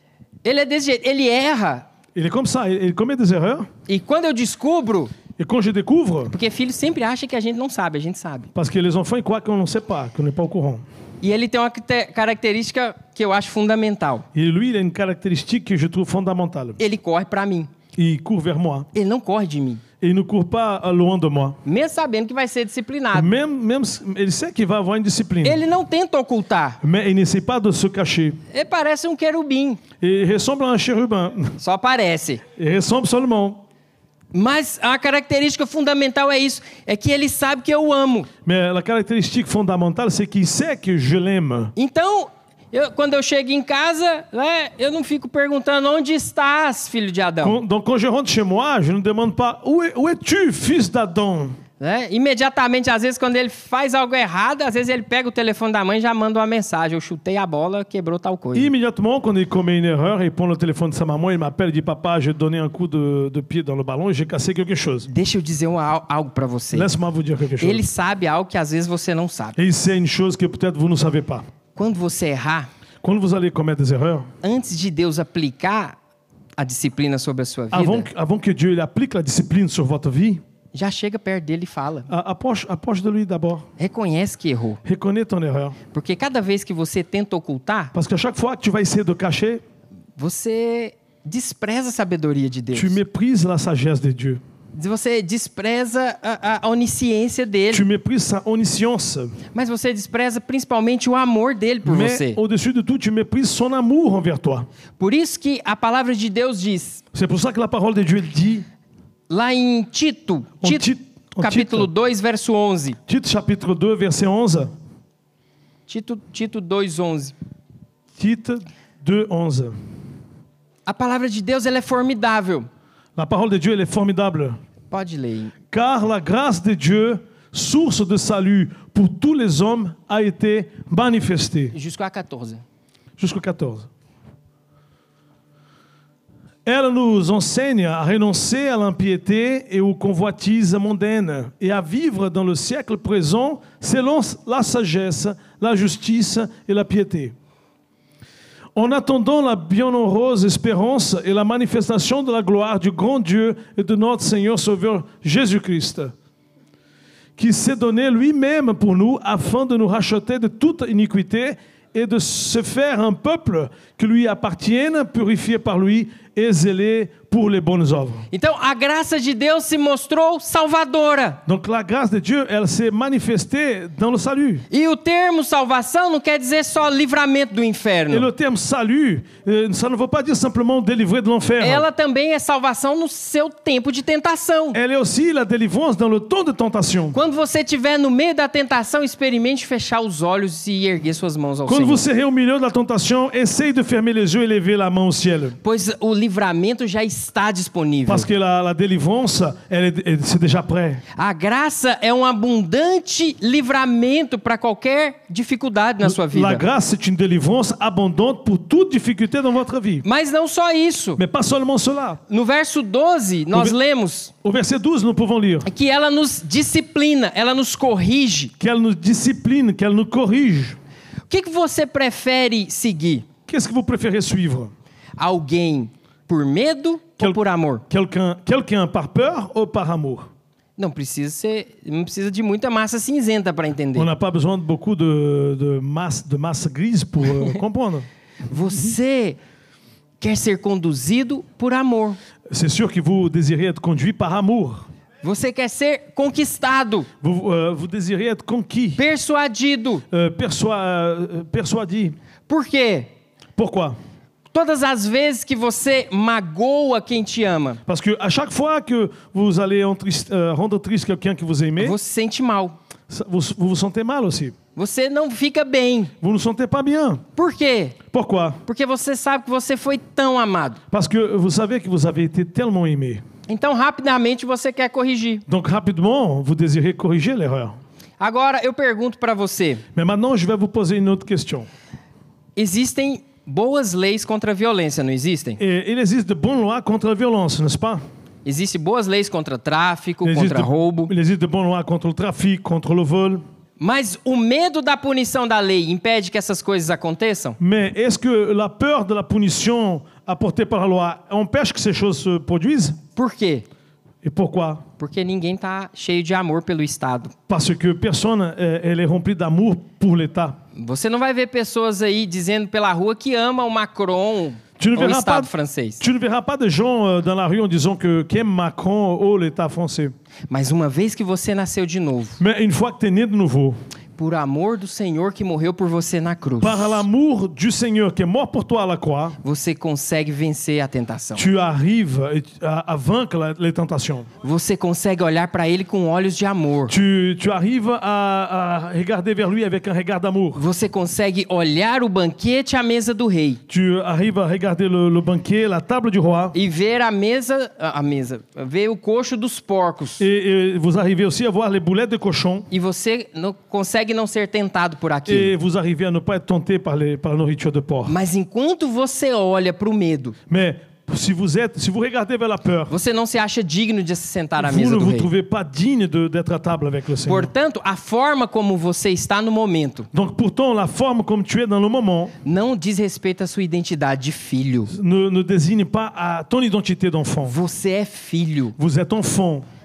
Ele é desse jeito. Ele erra. Il est comme ça. Il, il commet des erreurs. E quando eu descubro, Et quand je découvre, porque filho sempre acha que a gente não sabe, a gente sabe. parce que les enfants ils croient qu'on ne sait pas, qu'on n'est pas au courant. E ele tem uma cate- característica que eu acho fundamental. Et lui, il a une caractéristique que je trouve fondamentale. Ele corre pra mim. Il court vers moi. Ele não corre de mim. Et il ne court pas euh, loin de moi. Mesmo sabendo que vai ser disciplinado. Même, même, il sait qu'il va avoir une discipline. Ele não tenta ocultar. Mais il n'essaie pas de se cacher. Ele parece um querubim. Et il ressemble à un chérubin. Só aparece. Il ressemble seulement. Mas a característica fundamental é isso. É que ele sabe que eu amo. Mais la caractéristique fondamentale, c'est qu'il sait que je l'aime. Então, eu- quando eu chego em casa, né, eu não fico perguntando onde estás, filho de Adão. Quand- Donc quand je rentre chez moi, je ne demande pas où, est- où es-tu, fils d'Adam né? Imediatamente, às vezes, quando ele faz algo errado, às vezes ele pega o telefone da mãe e já manda uma mensagem. Eu chutei a bola, quebrou tal coisa. Immédiatement, quand il commet une erreur, il prend le téléphone de sa maman, il m'appelle, il dit Papa, j'ai donné un coup de, de pied dans le ballon et j'ai cassé quelque chose. Deixa eu dizer um al- algo pra você. Laisse-moi vous dire quelque chose. Ele sabe algo que às vezes você não sabe. Et il sait une chose que peut-être vous ne savez pas. Quando você errar, Quand vous allez commettre des erreurs, antes de Deus aplicar a disciplina sobre a sua vida, avant, que- avant que Dieu il applique la discipline sur votre vie, já chega perto dele e fala. a- approche, approche de lui d'abord. Reconhece que errou. Reconnais ton erreur. Porque cada vez que você tenta ocultar, Parce qu'à chaque fois que tu vas essayer de cacher, Você despreza a sabedoria de Deus. tu méprises la sagesse de Dieu. Você despreza a, a- a onisciência dele. Tu méprises sa omniscience. Mas você despreza principalmente o amor dele por Mais você. au-dessus de tout, tu méprises son amour envers toi. Por isso que a palavra de Deus diz, C'est pour ça que la parole de Dieu dit, lá em Tito, Em Tito, Tito, em capítulo Tito. 2, verso 11. Tite chapitre 2, verset 11. Tito, Tito 2, 11. Tite 2, 11. A palavra de Deus ela é formidável. La parole de Dieu, elle est formidable. Pode ler. Car la grâce de Dieu, source de salut pour tous les hommes, a été manifestée. Jusqu'à 14. Jusqu'au 14. Elle nous enseigne à renoncer à l'impiété et aux convoitises mondaines et à vivre dans le siècle présent selon la sagesse, la justice et la piété. En attendant la bienheureuse espérance et la manifestation de la gloire du grand Dieu et de notre Seigneur Sauveur Jésus-Christ, qui s'est donné lui-même pour nous afin de nous racheter de toute iniquité et de se faire un peuple qui lui appartienne, purifié par lui et zélé pour les bonnes œuvres. Então, a graça de Deus se mostrou salvadora. Donc la grâce de Dieu, elle s'est manifestée dans le salut. E o termo salvação não quer dizer só livramento do inferno. Et le terme salut, euh, ça ne veut pas dire simplement délivrer de l'enfer. Ela também é salvação no seu tempo de tentação. Elle est aussi la délivrance dans le temps de tentation. Quando você estiver no meio da tentação, experimente fechar os olhos e erguer suas mãos ao Quand vous Senhor. serez au milieu de la tentation, essayez de fermer les yeux et lever la main au ciel. Pois o livramento já está disponível. Parce que la, la délivrance, elle est- elle- c'est déjà prêt. A graça é um abundante livramento para qualquer dificuldade na sua La vida. grâce, c'est une délivrance abondante pour toute difficulté dans votre vie. Mas não só isso. Mais pas seulement cela. No verso 12, nós lemos Au verset 12, nous pouvons lire que ela nos disciplina, ela nos corrige. qu'elle nous discipline, qu'elle nous corrige. O que, que você prefere seguir? Qu'est-ce que vous préférez suivre Alguém por medo ou Quel- por amor? Quelqu'un quelqu'un par peur ou par amour Não precisa ser, não precisa de muita massa cinzenta para entender. On n'a pas besoin de beaucoup de, de masse, de masse grise pour euh, comprendre. Você quer ser conduzido por amor. C'est sûr que vous désirez être conduit par amour. Você quer ser conquistado, Vous, euh, vous désirez être conquis, persuadido. euh, persuadé. persuadi. Por quê? Pourquoi Todas as vezes que você magoa quem te ama, Parce que à chaque fois que vous allez entrist- euh, rendre triste quelqu'un que vous aimez, você se sente mal. ça- vous, vous vous sentez mal aussi. Você não fica bem. Vous ne sentez pas bien. Por quê? Pourquoi Porque você sabe que você foi tão amado. Parce que vous savez que vous avez été tellement aimé. Então, rapidamente, você quer corrigir. Donc rapidement, vous désirez corriger l'erreur. Agora, eu pergunto para você: Mais maintenant, je vais vous poser une autre question. existem boas leis contra a violência, não existem? Et il existe de bonnes lois contre la violence, n'est-ce pas Existem boas leis contra tráfico, il existe, contra roubo. de, il existe de bonnes lois contre le trafic, contre le vol. Mas o medo da punição da lei impede que essas coisas aconteçam? Mais est-ce que la peur de la punition apportée par la loi empêche que ces choses se produisent Por quê? Et pourquoi Porque ninguém tá cheio de amor pelo Estado. Parce que personne, euh, elle est remplie d'amour pour l'État. Você não vai ver pessoas aí dizendo pela rua que ama o Macron Tu ne, ou o verras pas, Estado francês. tu ne verras pas de gens euh, dans la rue en disant que qu'aime Macron ou l'État français. Mas uma vez que você nasceu de novo, Mais une fois que tu es né de nouveau, por amor do Senhor que morreu por você na cruz, par l'amour du Seigneur qui est mort pour toi à la croix, você consegue vencer a tentação. tu arrives et tu- à, à vaincre la- les tentations. Você consegue olhar para ele com olhos de amor. Tu, tu arrives à, à regarder vers lui avec un regard d'amour. Você consegue olhar o banquete à mesa do rei Tu arrives à regarder le, le banquet, la table du roi. e ver a mesa, a a mesa, ver o coxo dos porcos. Et, et vous arrivez aussi à voir les boulettes de cochon. E você não consegue não ser tentado por aquilo. Et vous arrivez à ne pas être tenté par, les, par la nourriture de porc. Mas enquanto você olha para o medo, Mais si vous, êtes, si vous regardez vers la peur, Você não se acha digno de se sentar à vous mesa ne do vous rei. trouvez pas digne de- d'être à table avec le Seigneur. Portanto, a forma como você está no momento Donc pourtant, la forme comme tu es dans le moment não diz respeito à sua identidade de filho. ne, ne désigne pas à ton identité d'enfant. Você é filho. Vous êtes enfant.